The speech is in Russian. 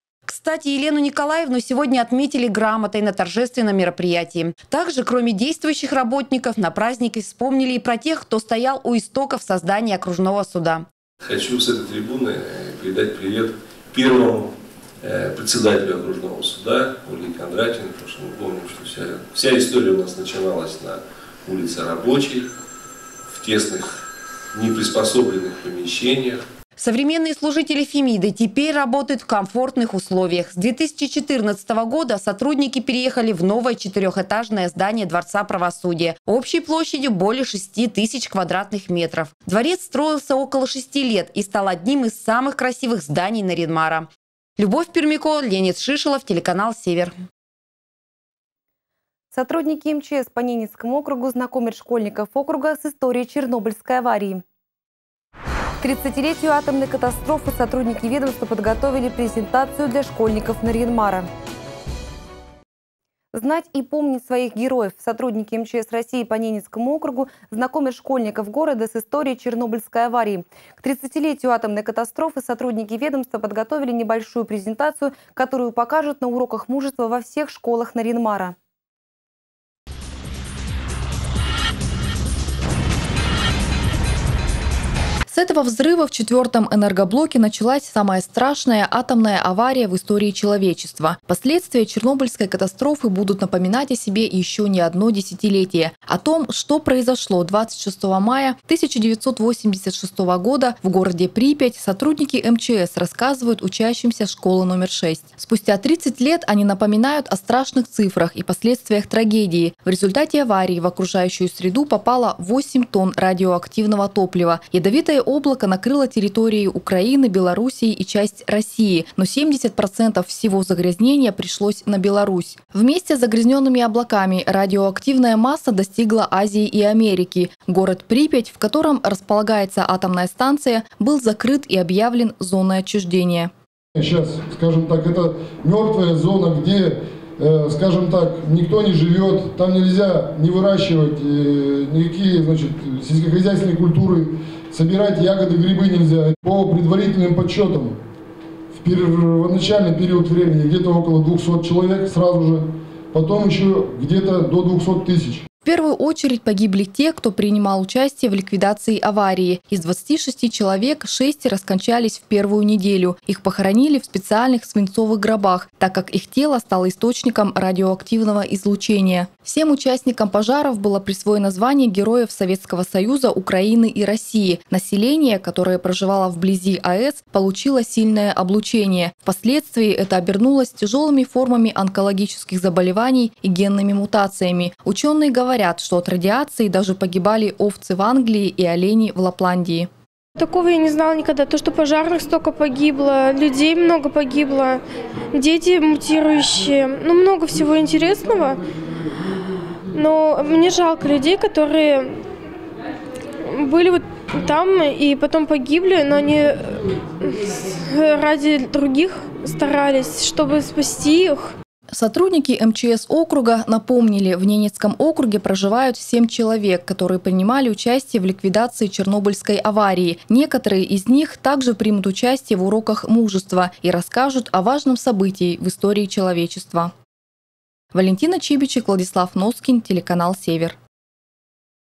Кстати, Елену Николаевну сегодня отметили грамотой на торжественном мероприятии. Также, кроме действующих работников, на празднике вспомнили и про тех, кто стоял у истоков создания окружного суда. Хочу с этой трибуны передать привет первому Э, председателю окружного суда Ольге Кондратьевне, потому что мы помним, что вся, вся история у нас начиналась на улице Рабочей, в тесных, неприспособленных помещениях. Современные служители Фемиды теперь работают в комфортных условиях. С 2014 года сотрудники переехали в новое четырехэтажное здание Дворца правосудия общей площадью более 6 тысяч квадратных метров. Дворец строился около шести лет и стал одним из самых красивых зданий Наринмара. Любовь Пермяко, Леонид Шишелов, телеканал «Север». Сотрудники МЧС по Ненецкому округу знакомят школьников округа с историей Чернобыльской аварии. К 30-летию атомной катастрофы сотрудники ведомства подготовили презентацию для школьников Нарьянмара. Знать и помнить своих героев. Сотрудники МЧС России по Ненецкому округу знакомят школьников города с историей Чернобыльской аварии. К 30-летию атомной катастрофы сотрудники ведомства подготовили небольшую презентацию, которую покажут на уроках мужества во всех школах Наринмара. Этого взрыва в четвертом энергоблоке началась самая страшная атомная авария в истории человечества. Последствия Чернобыльской катастрофы будут напоминать о себе еще не одно десятилетие. О том, что произошло 26 мая 1986 года в городе Припять, сотрудники МЧС рассказывают учащимся школы номер 6. Спустя 30 лет они напоминают о страшных цифрах и последствиях трагедии. В результате аварии в окружающую среду попало 8 тонн радиоактивного топлива. Ядовитое облако накрыло территории Украины, Белоруссии и часть России, но 70% всего загрязнения пришлось на Беларусь. Вместе с загрязненными облаками радиоактивная масса достигла Азии и Америки. Город Припять, в котором располагается атомная станция, был закрыт и объявлен зоной отчуждения. Сейчас, скажем так, это мертвая зона, где э, скажем так, никто не живет, там нельзя не выращивать э, никакие, значит, сельскохозяйственные культуры, собирать ягоды, грибы нельзя. По предварительным подсчетам, в первоначальный период времени где-то около 200 человек сразу же, потом еще где-то до 200 тысяч. Первую очередь погибли те, кто принимал участие в ликвидации аварии. Из 26 человек 6 раскончались в первую неделю. Их похоронили в специальных свинцовых гробах, так как их тело стало источником радиоактивного излучения. Всем участникам пожаров было присвоено звание Героев Советского Союза, Украины и России. Население, которое проживало вблизи АЭС, получило сильное облучение. Впоследствии это обернулось тяжелыми формами онкологических заболеваний и генными мутациями. Ученые говорят, говорят, что от радиации даже погибали овцы в Англии и олени в Лапландии. Такого я не знала никогда. То, что пожарных столько погибло, людей много погибло, дети мутирующие. Ну, много всего интересного. Но мне жалко людей, которые были вот там и потом погибли, но они ради других старались, чтобы спасти их. Сотрудники МЧС округа напомнили, в Ненецком округе проживают 7 человек, которые принимали участие в ликвидации Чернобыльской аварии. Некоторые из них также примут участие в уроках мужества и расскажут о важном событии в истории человечества. Валентина Чибичек, Владислав Носкин, телеканал «Север».